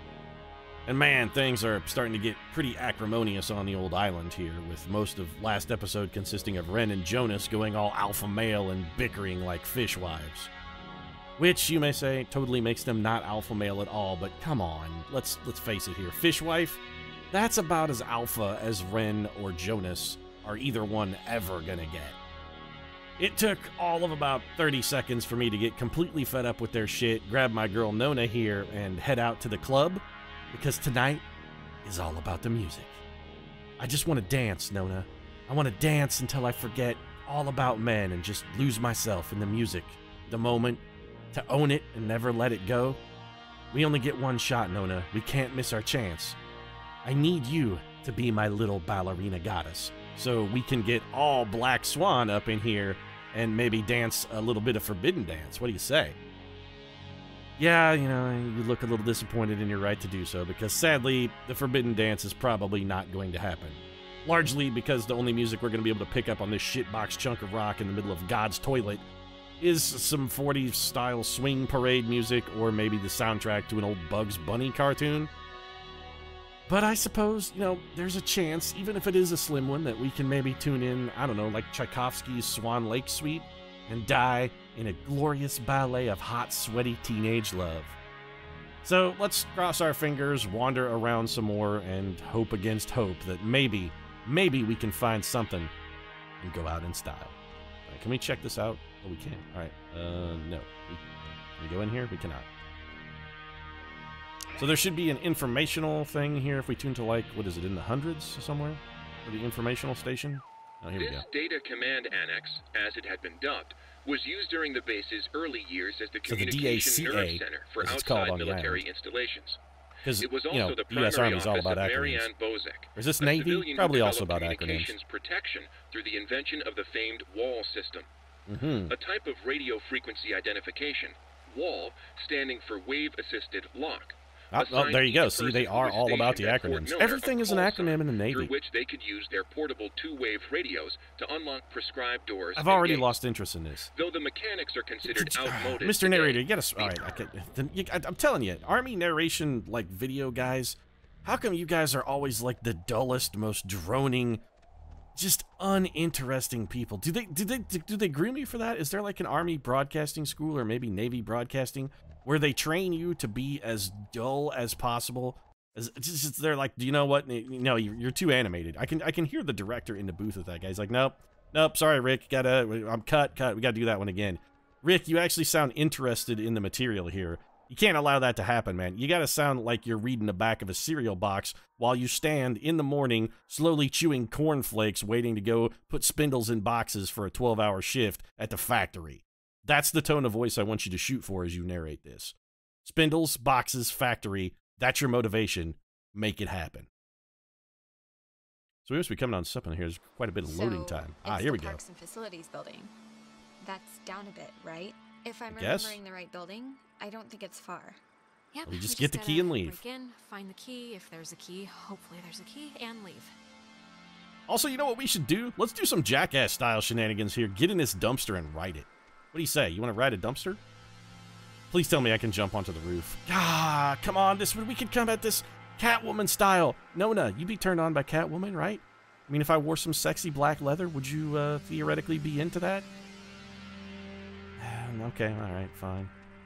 And man, things are starting to get pretty acrimonious on the old island here, with most of last episode consisting of Ren and Jonas going all alpha male and bickering like fishwives. Which you may say totally makes them not alpha male at all, but come on, let's let's face it here. Fishwife, that's about as alpha as Ren or Jonas are either one ever gonna get. It took all of about 30 seconds for me to get completely fed up with their shit, grab my girl Nona here, and head out to the club, because tonight is all about the music. I just want to dance, Nona. I want to dance until I forget all about men and just lose myself in the music, the moment, to own it and never let it go. We only get one shot, Nona. We can't miss our chance. I need you to be my little ballerina goddess so we can get all Black Swan up in here and maybe dance a little bit of Forbidden Dance. What do you say? Yeah, you know, you look a little disappointed in your right to do so because sadly, the Forbidden Dance is probably not going to happen. Largely because the only music we're going to be able to pick up on this shitbox chunk of rock in the middle of God's toilet is some 40s style swing parade music or maybe the soundtrack to an old Bugs Bunny cartoon. But I suppose, you know, there's a chance, even if it is a slim one, that we can maybe tune in, I don't know, like Tchaikovsky's Swan Lake Suite and die in a glorious ballet of hot, sweaty teenage love. So let's cross our fingers, wander around some more, and hope against hope that maybe, maybe we can find something and go out in style. Right, can we check this out? Oh, we can. All right. Uh, no. Can we go in here? We cannot. So there should be an informational thing here if we tune to like, what is it, in the hundreds somewhere? For the informational station? Oh, here we This go. data command annex, as it had been dubbed, was used during the base's early years as the So the communication DACA, nerve center for as it's called outside on the military installations. Because, It was you also know, the the U.S. primary Army's all about acronyms. Bozek, Is this Navy? Probably also about acronyms. protection through the invention of the famed WAL system, Mm-hmm. a type of radio frequency identification. WAL standing for Wave Assisted Lock. Oh, oh, there you go. See, they are all about the stationed at Fort acronyms. Everything is an acronym in the Navy. Which they could use their portable two-wave radios to unlock prescribed doors. I've already gates. lost interest in this. Though the mechanics are considered uh, outmoded. Mr. Narrator, you gotta. s- All right, I can, then you, I, I'm telling you, Army narration like video guys. How come you guys are always like the dullest, most droning, just uninteresting people? Do they do they do they groom you for that? Is there like an Army broadcasting school or maybe Navy broadcasting where they train you to be as dull as possible? As just, they're like, do you know what? No, you're, you're too animated. I can I can hear the director in the booth with that guy. He's like, nope, nope, sorry, Rick, gotta, I'm cut, cut. We gotta do that one again. Rick, you actually sound interested in the material here. You can't allow that to happen, man. You gotta sound like you're reading the back of a cereal box while you stand in the morning, slowly chewing cornflakes, waiting to go put spindles in boxes for a 12 hour shift at the factory. That's the tone of voice I want you to shoot for as you narrate this. Spindles, boxes, factory. That's your motivation. Make it happen. So we must be coming on something here. There's quite a bit of loading time. Ah, here we go. Parks and Facilities building. That's down a bit, right? If I'm remembering the right building, I don't think it's far. Yep. We just get the key and leave. Break in, find the key. If there's a key, hopefully there's a key, and leave. Also, you know what we should do? Let's do some jackass style shenanigans here. Get in this dumpster and ride it. What do you say? You want to ride a dumpster? Please tell me I can jump onto the roof. Ah, come on. This we could come at this Catwoman style. Nona, you'd be turned on by Catwoman, right? I mean, if I wore some sexy black leather, would you uh, theoretically be into that? Um, okay, all right, fine.